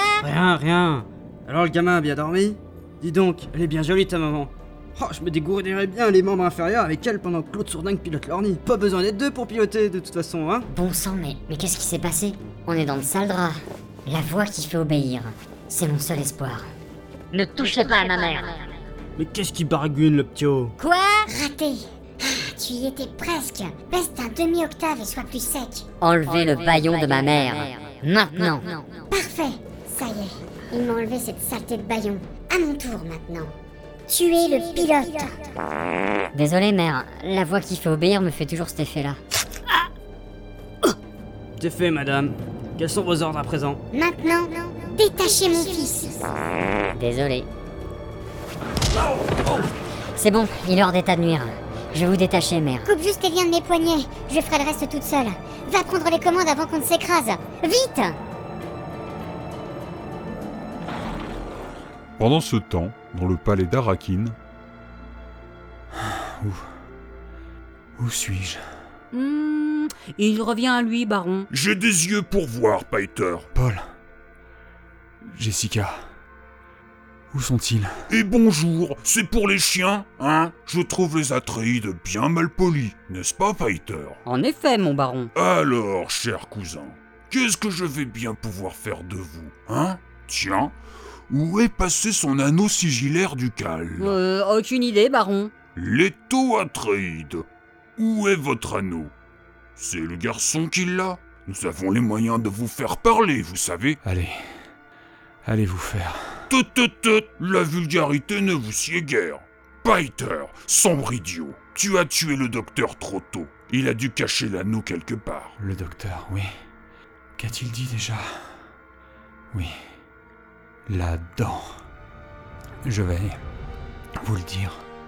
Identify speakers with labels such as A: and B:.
A: Rien, rien. Alors le gamin a bien dormi Dis donc, elle est bien jolie ta maman. Oh, je me dégourdirais bien les membres inférieurs avec elle pendant que Claude Sourdingue pilote l'orni. Pas besoin d'être deux pour piloter de toute façon, hein
B: Bon sang, mais, mais qu'est-ce qui s'est passé On est dans le sale drap. La voix qui fait obéir. C'est mon seul espoir. Ne touchez pas à ma mère.
A: Mais qu'est-ce qui baragouine le petit haut
B: Quoi
C: Raté Ah, tu y étais presque Baisse d'un demi-octave et sois plus sec.
B: Enlevez, le baillon de ma mère. Maintenant.
C: Parfait Ça y est, il m'a enlevé cette saleté de baillon. À mon tour maintenant. Tuer le pilote
B: Désolé, mère. La voix qui fait obéir me fait toujours cet effet-là.
A: C'est fait, madame. Quels sont vos ordres à présent
C: Maintenant, détachez mon fils
B: Désolé. C'est bon, il est hors d'état de nuire. Je vais vous détacher, mère.
C: Coupe juste les liens de mes poignets, je ferai le reste toute seule. Va prendre les commandes avant qu'on ne s'écrase Vite
D: pendant ce temps, dans le palais d'Arakin,
E: Où suis-je
F: Hmm, il revient à lui, baron.
G: J'ai des yeux pour voir, Paiter.
E: Paul. Jessica. Où sont-ils
G: Et bonjour, c'est pour les chiens, hein Je trouve les Atreides bien mal polis, n'est-ce pas, Paiter
F: En effet, mon baron.
G: Alors, cher cousin, qu'est-ce que je vais bien pouvoir faire de vous, hein Tiens, où est passé son anneau sigillaire ducal
F: Euh, aucune idée, baron.
G: Leto Atreide, où est votre anneau C'est le garçon qui l'a Nous avons les moyens de vous faire parler, vous savez.
E: Allez. Allez vous faire.
G: Tut, tut, tut, la vulgarité ne vous sied guère. Piter, sombre idiot, tu as tué le docteur trop tôt. Il a dû cacher l'anneau quelque part.
E: Le docteur, oui. Qu'a-t-il dit déjà Oui. Là-dedans. Je vais vous le dire.